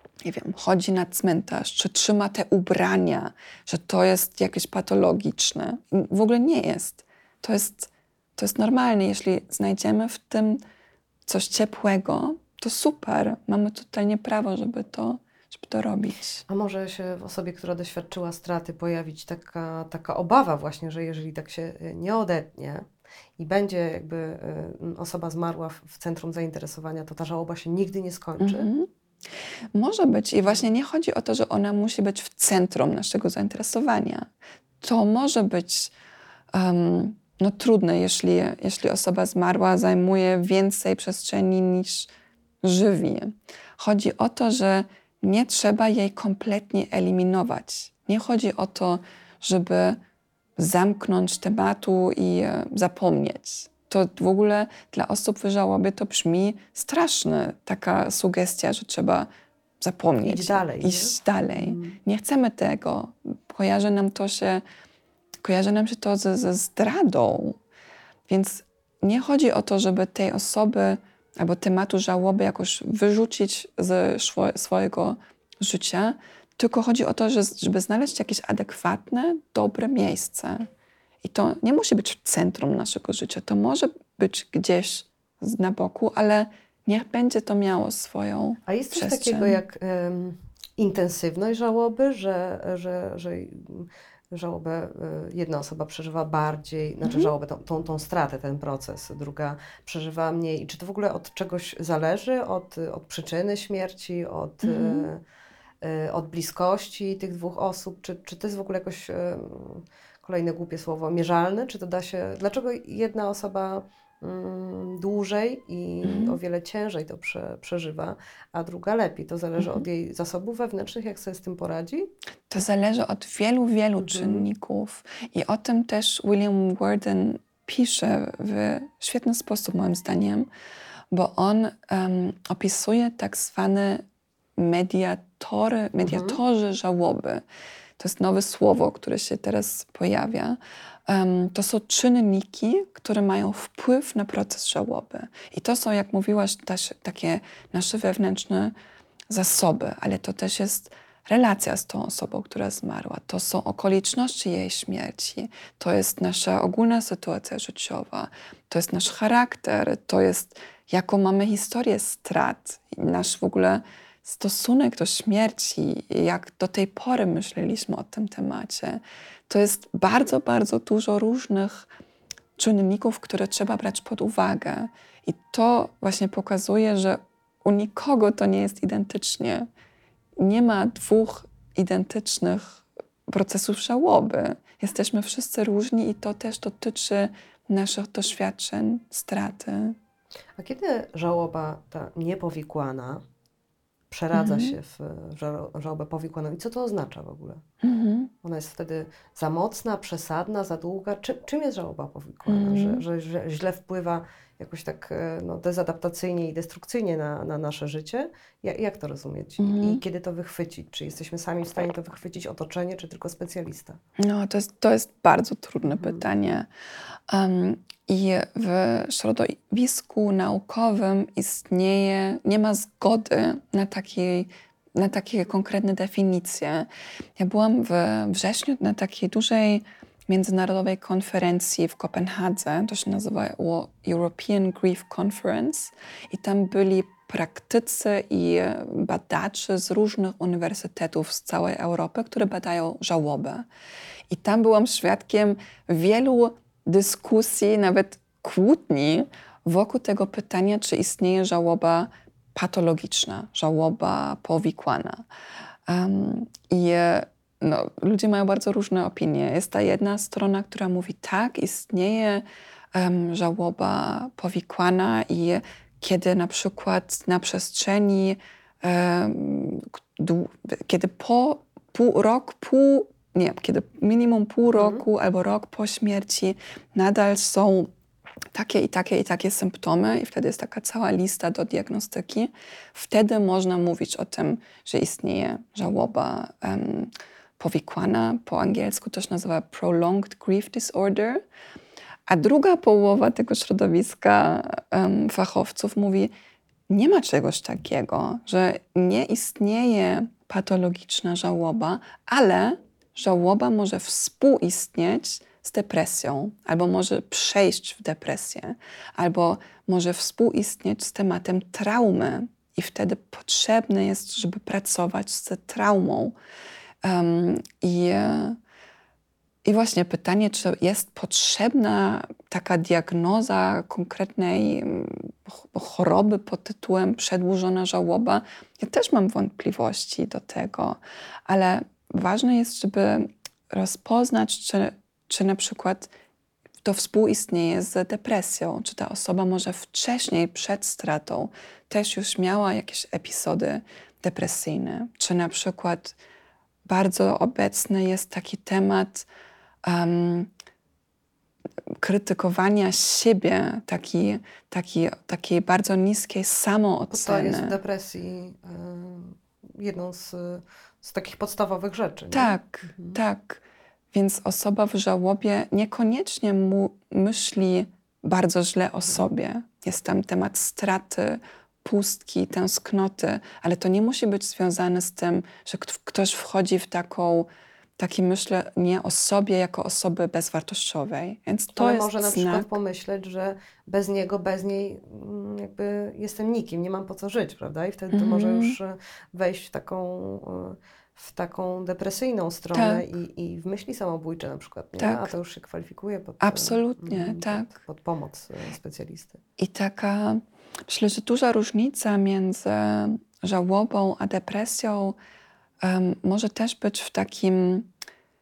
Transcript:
nie wiem, chodzi na cmentarz, czy trzyma te ubrania, że to jest jakieś patologiczne. W ogóle nie jest. To jest, to jest normalne. Jeśli znajdziemy w tym coś ciepłego, to super. Mamy totalnie prawo, żeby to, żeby to robić. A może się w osobie, która doświadczyła straty, pojawić taka, taka obawa właśnie, że jeżeli tak się y, nie odetnie i będzie jakby y, osoba zmarła w, w centrum zainteresowania, to ta żałoba się nigdy nie skończy? Mhm. Może być. I właśnie nie chodzi o to, że ona musi być w centrum naszego zainteresowania. To może być um, no, trudne, jeśli, jeśli osoba zmarła zajmuje więcej przestrzeni niż żywi. Chodzi o to, że nie trzeba jej kompletnie eliminować. Nie chodzi o to, żeby zamknąć tematu i e, zapomnieć. To w ogóle dla osób w żałobie to brzmi straszne, taka sugestia, że trzeba zapomnieć. Iść dalej. Iść nie? dalej. Mm. Nie chcemy tego. Kojarzy nam to się, kojarzy nam się to ze, ze zdradą. Więc nie chodzi o to, żeby tej osoby albo tematu żałoby jakoś wyrzucić ze swojego życia, tylko chodzi o to, że, żeby znaleźć jakieś adekwatne, dobre miejsce. I to nie musi być w centrum naszego życia, to może być gdzieś na boku, ale niech będzie to miało swoją A jest coś przestrzeń. takiego jak um, intensywność żałoby, że, że, że żałobę y, jedna osoba przeżywa bardziej, znaczy mhm. żałobę, tą, tą, tą, stratę, ten proces, druga przeżywa mniej. I czy to w ogóle od czegoś zależy? Od, od przyczyny śmierci, od, mhm. y, y, od bliskości tych dwóch osób? Czy, czy to jest w ogóle jakoś, y, kolejne głupie słowo, mierzalne? Czy to da się, dlaczego jedna osoba dłużej i mhm. o wiele ciężej to prze, przeżywa, a druga lepiej. To zależy mhm. od jej zasobów wewnętrznych, jak sobie z tym poradzi? To zależy od wielu, wielu mhm. czynników. I o tym też William Worden pisze w świetny sposób, moim zdaniem, bo on um, opisuje tak zwane mediatory, mediatorzy mhm. żałoby. To jest nowe słowo, które się teraz pojawia to są czynniki, które mają wpływ na proces żałoby. I to są, jak mówiłaś, też takie nasze wewnętrzne zasoby, ale to też jest relacja z tą osobą, która zmarła. To są okoliczności jej śmierci, to jest nasza ogólna sytuacja życiowa, to jest nasz charakter, to jest jaką mamy historię strat, nasz w ogóle stosunek do śmierci, jak do tej pory myśleliśmy o tym temacie. To jest bardzo, bardzo dużo różnych czynników, które trzeba brać pod uwagę. I to właśnie pokazuje, że u nikogo to nie jest identycznie. Nie ma dwóch identycznych procesów żałoby. Jesteśmy wszyscy różni i to też dotyczy naszych doświadczeń, straty. A kiedy żałoba ta niepowikłana przeradza mhm. się w żałobę powikłaną. I co to oznacza w ogóle? Mhm. Ona jest wtedy za mocna, przesadna, za długa. Czy, czym jest żałoba powikłana? Mhm. Że, że, źle wpływa jakoś tak e, no, dezadaptacyjnie i destrukcyjnie na, na nasze życie? Jak, jak to rozumieć? Mhm. I kiedy to wychwycić? Czy jesteśmy sami w stanie to wychwycić, otoczenie, czy tylko specjalista? No, to jest, to jest bardzo trudne mhm. pytanie. Um, I w środowisku naukowym istnieje, nie ma zgody na takiej na takie konkretne definicje. Ja byłam w wrześniu na takiej dużej międzynarodowej konferencji w Kopenhadze, to się nazywało European Grief Conference i tam byli praktycy i badacze z różnych uniwersytetów z całej Europy, które badają żałobę. I tam byłam świadkiem wielu dyskusji, nawet kłótni wokół tego pytania, czy istnieje żałoba patologiczna, żałoba powikłana. Um, I no, ludzie mają bardzo różne opinie. Jest ta jedna strona, która mówi tak, istnieje um, żałoba powikłana i kiedy na przykład na przestrzeni dłu- kiedy po pół, rok, pół, nie, kiedy minimum pół roku albo rok po śmierci nadal są takie i takie i takie symptomy, i wtedy jest taka cała lista do diagnostyki, wtedy można mówić o tym, że istnieje żałoba em, powikłana, po angielsku się nazywa Prolonged Grief Disorder. A druga połowa tego środowiska em, fachowców mówi, nie ma czegoś takiego, że nie istnieje patologiczna żałoba, ale żałoba może współistnieć z depresją, albo może przejść w depresję, albo może współistnieć z tematem traumy. I wtedy potrzebne jest, żeby pracować z traumą. Em, I, I właśnie pytanie, czy jest potrzebna taka diagnoza konkretnej mm, ch- choroby pod tytułem przedłużona żałoba. Ja też mam wątpliwości do tego, ale ważne jest, żeby rozpoznać, czy, czy na przykład to współistnieje z depresją, czy ta osoba może wcześniej, przed stratą, też już miała jakieś epizody depresyjne, czy na przykład bardzo obecny jest taki temat um, krytykowania siebie, taki, taki, takiej bardzo niskiej Bo to samooceny. jest w depresji y, jedną z, z takich podstawowych rzeczy. nie? Tak, Mhm. tak. Więc osoba w żałobie niekoniecznie mu myśli bardzo źle o sobie. Jest tam temat straty, pustki, tęsknoty, ale to nie musi być związane z tym, że kt- ktoś wchodzi w taką, takie myślenie o sobie jako osoby bezwartościowej. Więc to Ale jest może na znak. przykład pomyśleć, że bez niego, bez niej mm, jakby jestem nikim, nie mam po co żyć, prawda? I wtedy to może Mhm. już e, wejść w taką, e, w taką depresyjną stronę Tak. i, i w myśli samobójcze na przykład, nie? Tak. A to już się kwalifikuje pod, e, Absolutnie, mm, tak. pod, pod pomoc specjalisty. I taka, myślę, że duża różnica między żałobą a depresją em, może też być w takim,